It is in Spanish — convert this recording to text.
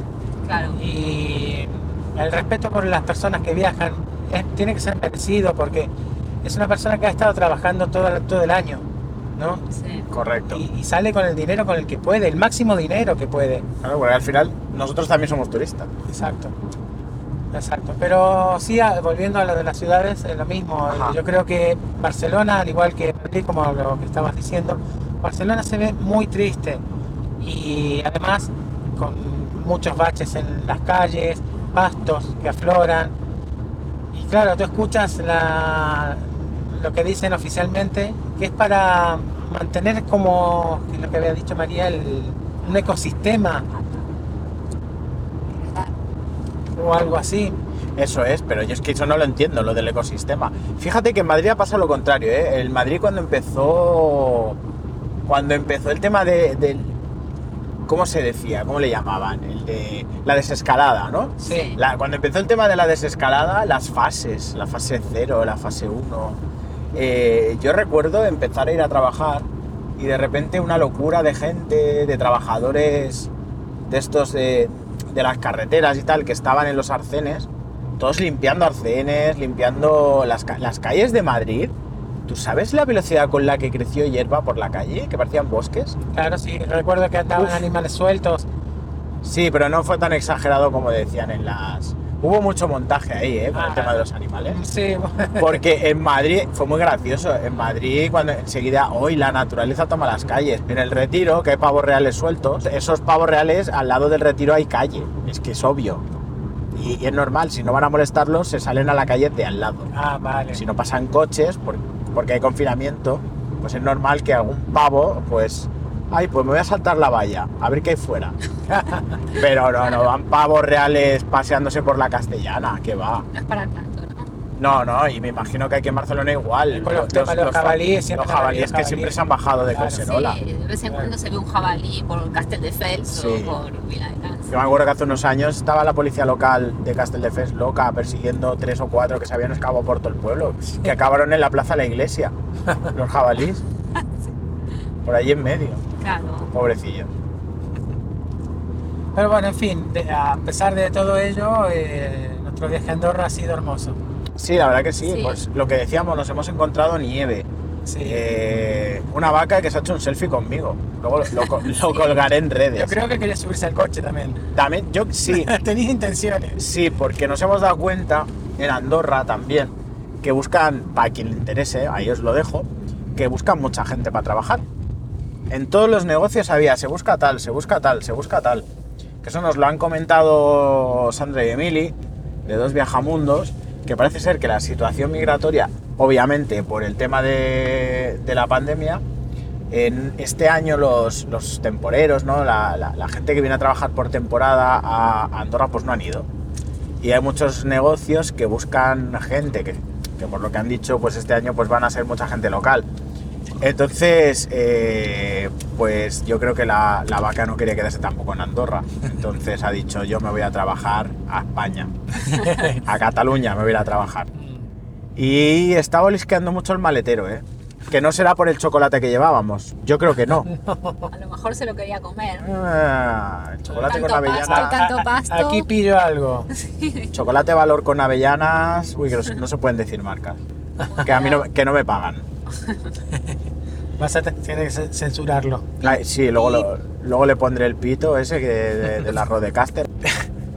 claro. Y el respeto por las personas que viajan es- tiene que ser merecido porque es una persona que ha estado trabajando todo, todo el año, ¿no? Sí. Correcto. Y, y sale con el dinero con el que puede, el máximo dinero que puede. Claro, porque al final nosotros también somos turistas. Exacto. Exacto. Pero sí, a- volviendo a lo de las ciudades, es lo mismo. Ajá. Yo creo que Barcelona, al igual que Madrid, como lo que estabas diciendo, Barcelona se ve muy triste y además con muchos baches en las calles, pastos que afloran. Y claro, tú escuchas la, lo que dicen oficialmente, que es para mantener como, que es lo que había dicho María, el- un ecosistema o algo así. Eso es, pero yo es que eso no lo entiendo, lo del ecosistema. Fíjate que en Madrid ha pasado lo contrario, ¿eh? El Madrid cuando empezó. Cuando empezó el tema de, del. ¿Cómo se decía? ¿Cómo le llamaban? El de la desescalada, ¿no? Sí. La- cuando empezó el tema de la desescalada, las fases, la fase 0, la fase 1. Eh, yo recuerdo empezar a ir a trabajar y de repente una locura de gente, de trabajadores de estos de, de las carreteras y tal, que estaban en los arcenes, todos limpiando arcenes, limpiando las, las calles de Madrid. ¿Tú sabes la velocidad con la que creció hierba por la calle? Que parecían bosques. Claro, sí, recuerdo que andaban Uf. animales sueltos. Sí, pero no fue tan exagerado como decían en las... Hubo mucho montaje ahí, ¿eh? Con el Ah. tema de los animales. Sí, Porque en Madrid fue muy gracioso. En Madrid, cuando enseguida, hoy la naturaleza toma las calles. En el retiro, que hay pavos reales sueltos, esos pavos reales al lado del retiro hay calle. Es que es obvio. Y, y es normal, si no van a molestarlos, se salen a la calle de al lado. ah, vale. Si no pasan coches, por- porque hay confinamiento, pues es normal que algún pavo, pues. Ay, pues me voy a saltar la valla, a ver qué hay fuera. Pero no, no, van pavos reales paseándose por la castellana, que va. No es para tanto, ¿no? No, no, y me imagino que aquí en Barcelona igual. Con los temas de los jabalíes, siempre los jabalíes que siempre se han bajado de Claro. Sí, de vez en cuando se ve un jabalí por Castelldefels Sí. o por Viladecans. Yo me acuerdo que hace unos años estaba la policía local de Castelldefels loca persiguiendo tres o cuatro que se habían escapado por todo el pueblo, que acabaron en la plaza de la iglesia, los jabalíes, por allí en medio, Claro. pobrecillos. Pero bueno, en fin, de- a pesar de todo ello, eh, nuestro viaje a Andorra ha sido hermoso. Sí, la verdad que sí. Sí. Pues lo que decíamos, nos hemos encontrado nieve. Sí. Eh, una vaca que se ha hecho un selfie conmigo. Luego lo, lo co- lo colgaré en redes. Yo creo que quería subirse al coche también. También, yo sí, Tenía intenciones. sí, porque nos hemos dado cuenta en Andorra también que buscan, para quien le interese, ahí os lo dejo, que buscan mucha gente para trabajar. En todos los negocios había, se busca tal, se busca tal, se busca tal. Que eso nos lo han comentado Sandra y Emily, de Dos Viajamundos, que parece ser que la situación migratoria, obviamente por el tema de, la pandemia, en este año los, temporeros, ¿no? La gente que viene a trabajar por temporada a Andorra, pues no han ido. Y hay muchos negocios que buscan gente, que, que por lo que han dicho, pues este año pues van a ser mucha gente local. Entonces, eh, pues yo creo que la, la vaca no quería quedarse tampoco en Andorra. Entonces ha dicho, yo me voy a trabajar a España, a Cataluña me voy a ir a trabajar. Y estaba olisqueando mucho el maletero, ¿eh? Que no será por el chocolate que llevábamos. Yo creo que no. A lo mejor se lo quería comer. Ah, el chocolate con pasto, avellanas. tanto. Aquí pillo algo. Chocolate valor con avellanas. Uy, que no, se- no se pueden decir marcas. Que a mí no, que no me pagan. Vas a te- tener que ce- censurarlo. Sí, luego, lo- luego le pondré el pito ese que de, de la Rodecaster.